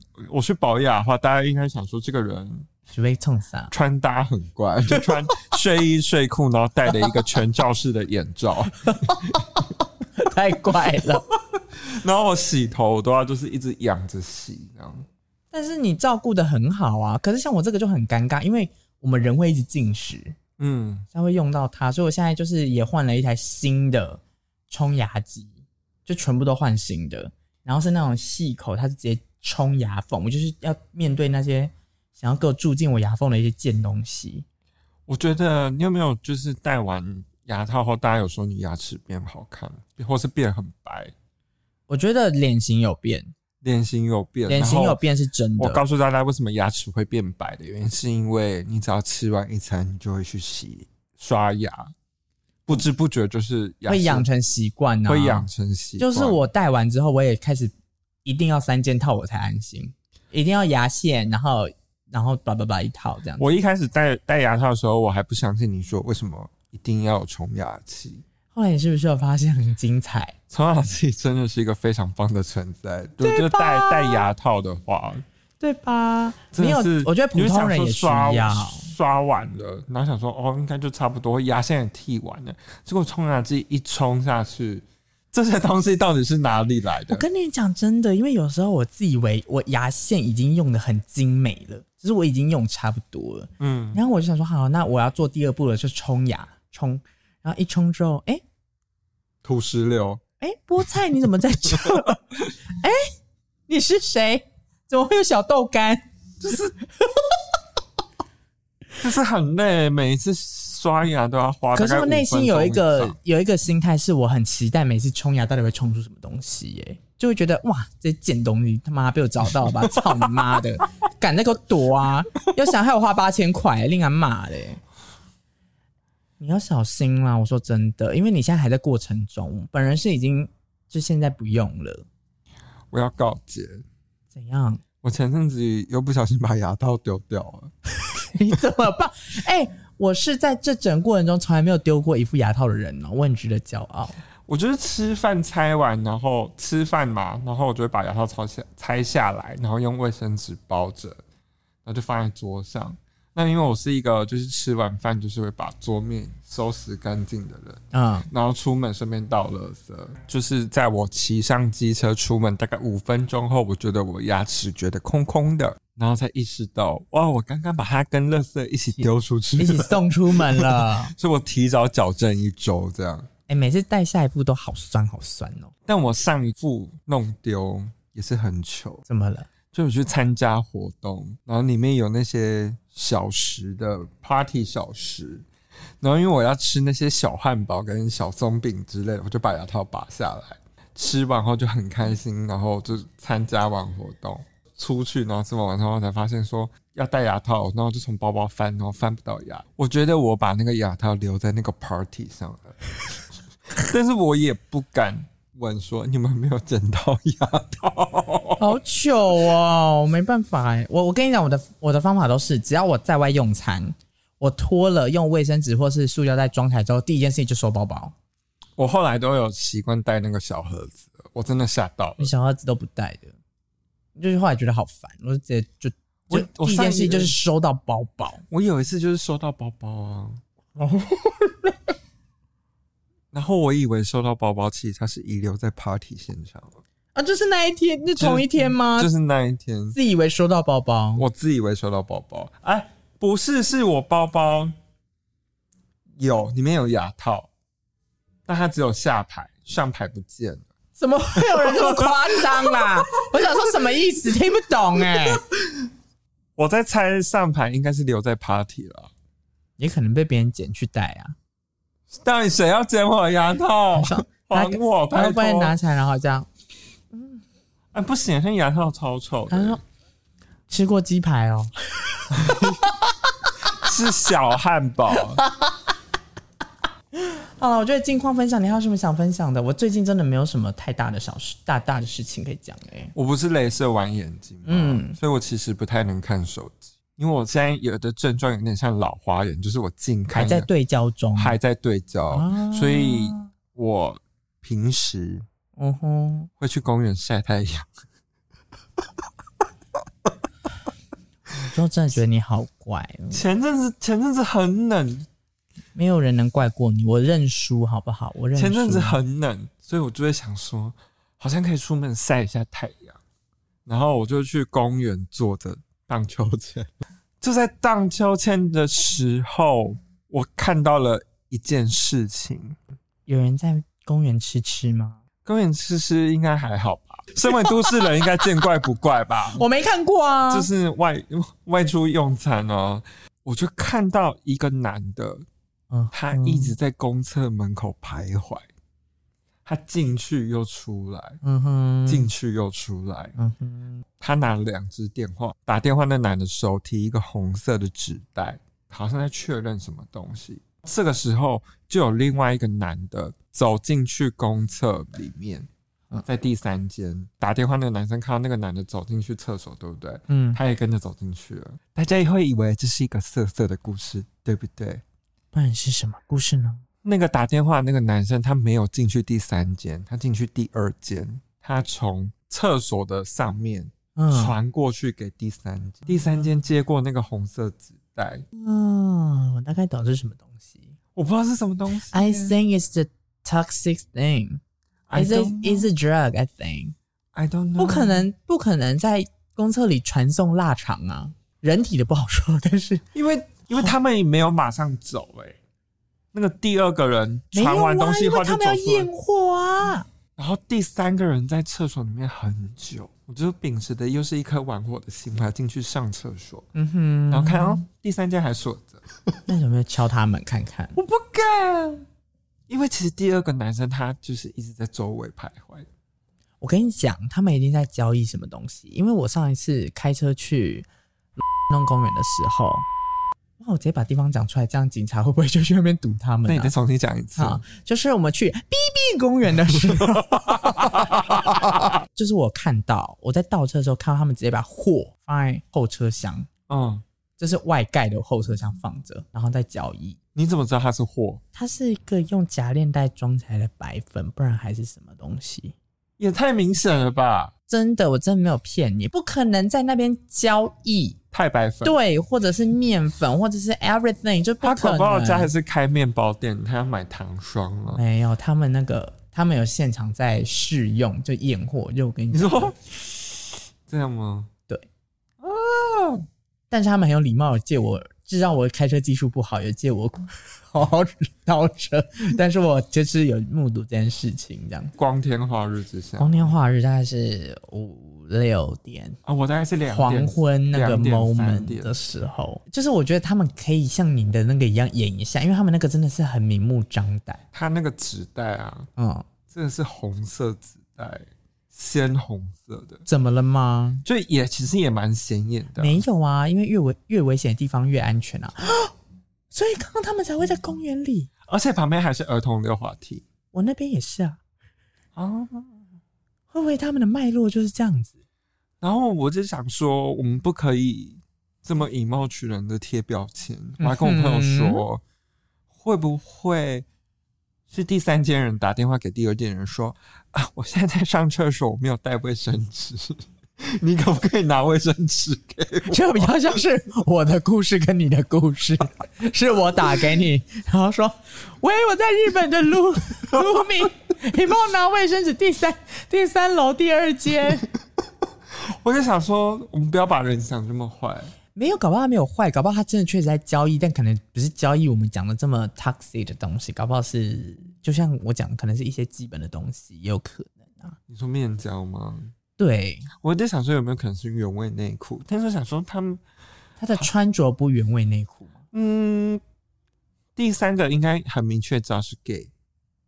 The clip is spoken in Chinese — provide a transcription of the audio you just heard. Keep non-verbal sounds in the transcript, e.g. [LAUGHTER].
我去保雅的话，大家应该想说这个人只会冲啥？穿搭很怪，就穿睡衣睡裤，然后戴了一个全罩式的眼罩。太怪了。 [LAUGHS] 然后我洗头我都要就是一直仰着洗，这样。但是你照顾的很好啊，可是像我这个就很尴尬，因为我们人会一直进食，嗯，才会用到它，所以我现在就是也换了一台新的冲牙机，就全部都换新的，然后是那种细口，它是直接冲牙缝，我就是要面对那些想要给我住进我牙缝的一些贱东西。我觉得你有没有就是戴完牙套后，大家有说你牙齿变好看，或是变很白，我觉得脸型有变，脸型有变，脸型然有后变是真我告的。诉大家为什么牙齿会变白的原因，是因为你只要吃完一餐，你就会去洗刷牙，不知不觉就是牙齿会养成习惯呢，会养成习惯，就是我戴完之后，我也开始一定要三件套我才安心，一定要牙线，然后然后叭叭叭一套这样子。我一开始戴戴牙套的时候，我还不相信你说为什么一定要有冲牙器。后来你是不是有发现很精彩？陈老师真的是一个非常棒的存在，就就戴戴牙套的话，对吧？真没有的是，我觉得普通人你也就需想说要刷。刷完了，然后想说哦，应该就差不多，牙线也剃完了，结果冲牙机一冲下去，这些东西到底是哪里来我的？跟你讲真的，因为有时候我自以为我牙线已经用的很精美了，就是我已经用差不多了，嗯，然后我就想说，好，那我要做第二步了，就冲牙冲，然后一冲之后，哎土石流，哎，诶菠菜你怎么在这？ [LAUGHS] 哎，你是谁？怎么会有小豆干？就是很累，每一次刷牙都要花啊大可概5分钟以上。是我内心有一个有一个心态，是我很期待每次冲牙到底会冲出什么东西耶、就会觉得哇，这贱东西他妈被我找到了 [LAUGHS] 吧？操你妈的，敢再给我躲啊！要想害我花八千块，令人骂嘞、你要小心啦！我说真的，因为你现在还在过程中，本人是已经就现在不用了，我要告诫。怎 [LAUGHS] 样？我前阵子又不小心把牙套丢掉了，你怎么办？哎、我是在这整过程中从来没有丢过一副牙套的人哦、我很值得骄傲。我就是吃饭拆完，然后吃饭嘛，然后我就会把牙套拆下拆下来，然后用卫生纸包着，然后就放在桌上。那因为我是一个就是吃完饭就是会把桌面收拾干净的人，嗯，然后出门顺便倒垃圾。就是在我骑上机车出门大概五分钟后，我觉得我牙齿觉得空空的，然后才意识到哇，我刚刚把它跟垃圾一起丢出去一起 [LAUGHS] 了，送出门了。所以我提早矫正一周这样。哎、每次戴下一副都好酸好酸哦，但我上一副弄丢也是很糗，怎么了？就我去参加活动，然后里面有那些小食的 party 小食，然后因为我要吃那些小汉堡跟小松饼之类的，我就把牙套拔下来，吃完后就很开心，然后就参加完活动出去，然后吃完晚餐后才发现说要戴牙套，然后就从包包翻，然后翻不到牙，我觉得我把那个牙套留在那个 party 上了， [LAUGHS] 但是我也不敢问说你们没有整到牙套。好糗哦，没办法哎，我我跟你讲，我的我的方法都是，只要我在外用餐，我脱了用卫生纸或是塑胶袋装起来之后，第一件事情就收包包，我后来都有习惯带那个小盒子，我真的吓到了你。小盒子都不带的，就是后来觉得好烦，我就直接就我就我第一件事情就是上一收到包包，我有一次就是收到包包啊，哦 [LAUGHS] 然后我以为收到包包，其实它是遗留在 party 现场，啊，就是那一天，就同一天吗？就是那一天，自以为收到包包，我自以为收到包包，哎，不是，是我包包有里面有牙套，但它只有下排，上排不见了。怎么会有人这么夸张啦？ [LAUGHS] 我想说什么意思，听不懂 [LAUGHS] 哎、我在猜上排应该是留在 party 了，也可能被别人捡去戴啊，到底谁要捡我的牙 [LAUGHS] 套？还我！他拜会不会托！拿起来然后这样？哎，不行，那牙套超臭他的说，吃过鸡排哦， [LAUGHS] 是小汉 [LAUGHS] 堡。 [LAUGHS] 好了，我觉得近况分享，你还有什么想分享的？我最近真的没有什么太大的小事，大大的事情可以讲哎、我不是镭射完眼睛，嗯，嗯所以我其实不太能看手机，因为我现在有的症状有点像老花眼，就是我近看还在对焦中，还在对焦，啊所以我平时嗯哼，会去公园晒太阳。我就真的觉得你好怪哦，前阵子前阵子很冷，没有人能怪过你，我认输好不好？我认输。前阵子很冷，所以我就会想说，好像可以出门晒一下太阳，然后我就去公园坐着荡秋千。就在荡秋千的时候，我看到了一件事情。有人在公园吃吃吗？公园吃吃应该还好吧？身为都市人，应该见怪不怪吧？ [LAUGHS] 我没看过啊，就是外外出用餐哦，我就看到一个男的，嗯他一直在公厕门口徘徊，他进去又出来，嗯哼进去又出来。嗯哼他拿了两只电话，打电话那男的手提一个红色的纸袋，好像在确认什么东西。这个时候就有另外一个男的走进去公厕里面嗯，在第三间打电话那个男生看到那个男的走进去厕所，对不对？嗯，他也跟着走进去了。大家也会以为这是一个色色的故事，对不对？不然是什么故事呢？那个打电话那个男生他没有进去第三间，他进去第二间，他从厕所的上面嗯传过去给第三间，第三间接过那个红色纸袋，嗯，我大概懂是什么东西。我不知道是什么东西。 I think it's the toxic thing. I Is it don't know. is a drug? I think. I don't know，不可。能，不可能在公厕里传送腊肠啊！人体的不好说，但是因为因为他们也没有马上走、欸，那个第二个人没传有啊，完东西因后为就他走们要出验来，货啊。然后第三个人在厕所里面很久，我就秉持的又是一颗玩火的心，我要进去上厕所，嗯哼，然后看哦，第三间还锁着，那有没有敲他们看看？我不敢，因为其实第二个男生他就是一直在周围徘徊，我跟你讲，他们一定在交易什么东西。因为我上一次开车去弄公园的时候，哇，我直接把地方讲出来，这样警察会不会就去那边堵他们、那你啊再？重新讲一次，好，就是我们去 B B 公园的时候， [LAUGHS] 就是我看到我在倒车的时候，看到他们直接把货放在后车厢，嗯，就是外盖的后车厢放着，然后再交易。你怎么知道他是货？它是一个用夹链袋装起来的白粉，不然还是什么东西？也太明显了吧，真的，我真的没有骗你，不可能在那边交易，太白粉。对，或者是面粉，或者是 everything，就不他可可不好能。家还是开面包店，他要买糖霜了。没有，他们那个他们有现场在试用，就验货，就我跟你你讲，说这样吗？但是他们很有礼貌，借我知道我开车技术不好，有借我 [LAUGHS] 好好倒车，但是我就是有目睹这件事情，这样。光天化日之下光天化日大概是五六点啊，我大概是两黄点昏那个两点三 moment 点的时候，就是我觉得他们可以像你的那个一样演一下，因为他们那个真的是很明目张胆，它那个纸袋啊，嗯，真的是红色纸袋，鲜红色的，怎么了吗？就也其实也蛮显眼的啊。没有啊，因为越危越危险的地方越安全啊， [GASPS] 所以刚刚他们才会在公园里，而且旁边还是儿童溜滑梯我那边也是啊，哦啊。会不会他们的脉络就是这样子？然后我就想说，我们不可以这么以貌取人的贴标签。我还跟我朋友说，会不会是第三间人打电话给第二间人说啊，我现在在上厕所，我没有带卫生纸， [LAUGHS] 你可不可以拿卫生纸给我？ [LAUGHS] 这比较像是我的故事跟你的故事， [LAUGHS] 是我打给你，然后说：“喂，我在日本的 [LAUGHS] 卢卢米，你帮我拿卫生纸，第三第三楼第二间。我就想说，我们不要把人想这么坏。” [LAUGHS] 没有，搞不好他没有坏，搞不好他真的确实在交易，但可能不是交易我们讲的这么 toxic 的东西，搞不好是就像我讲，可能是一些基本的东西，也有可能啊。你说面交吗？对，我在想说有没有可能是原味内裤，但是我想说他们，他的穿着不原味内裤吗？嗯，第三个应该很明确知道是 gay，